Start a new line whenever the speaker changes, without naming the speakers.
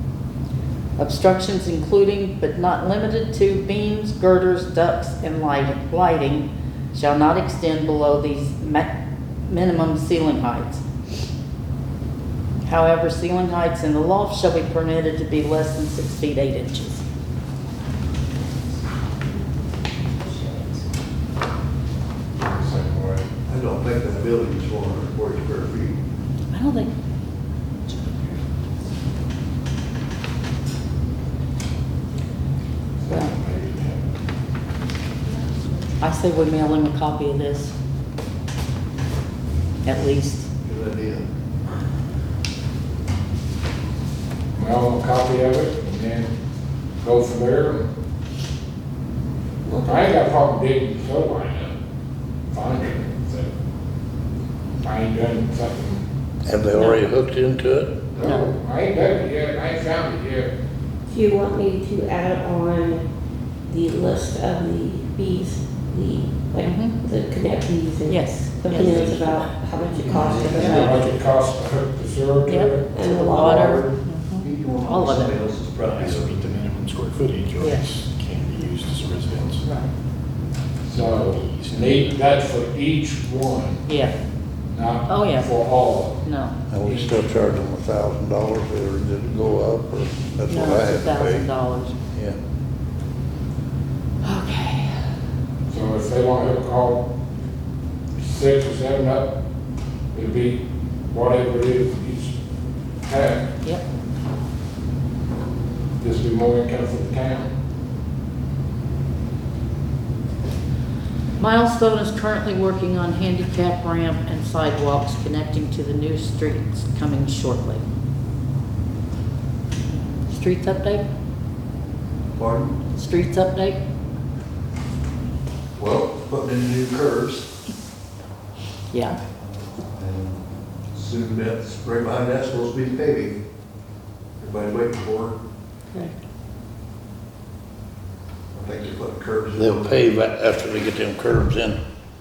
Obstructions including but not limited to beams, girders, ducts, and lighting, lighting shall not extend below these ma- minimum ceiling heights. However, ceiling heights in the loft shall be permitted to be less than six feet eight inches.
Same way.
I don't think that building is four hundred forty square feet.
I don't think. Well, I say we mail him a copy of this. At least.
Good idea.
Well, a copy of it, and then go from there. Look, I ain't got a problem digging the sewer line up, finding it, so. if I ain't done something,
Have they already hooked into it?
no, I ain't done it yet, I ain't found it yet.
Do you want me to add on the list of the fees, the,
Mhm.
like, the connect fees and
Yes,
the
yes.
minutes about how much it costs to
How
hook
much
up
it costs to hook the sewer to it?
Yep.
and the
Water.
water.
All of it.
Somebody else's
It has to
property.
meet the minimum square footage, or it's can't be used as a residence.
Right.
So, need, that's for each one,
Yeah, Oh, yeah.
not for all
no.
And we still charge them a thousand dollars or did it go up or that's what
No,
I
it's a
had
thousand
to
dollars.
pay? Yeah.
Okay.
of them. So if they want to hook all six or seven up, it'd be whatever it is each time.
Yep.
This would be more income for the town.
Milestone is currently working on handicap ramp and sidewalks connecting to the new streets coming shortly. Streets update?
Pardon?
Streets update?
Well, putting in new curves
Yeah.
and soon that's, right behind that's supposed to be paving. Everybody waiting for it. I think they put curves. in.
They'll pave a- after they get them curbs in.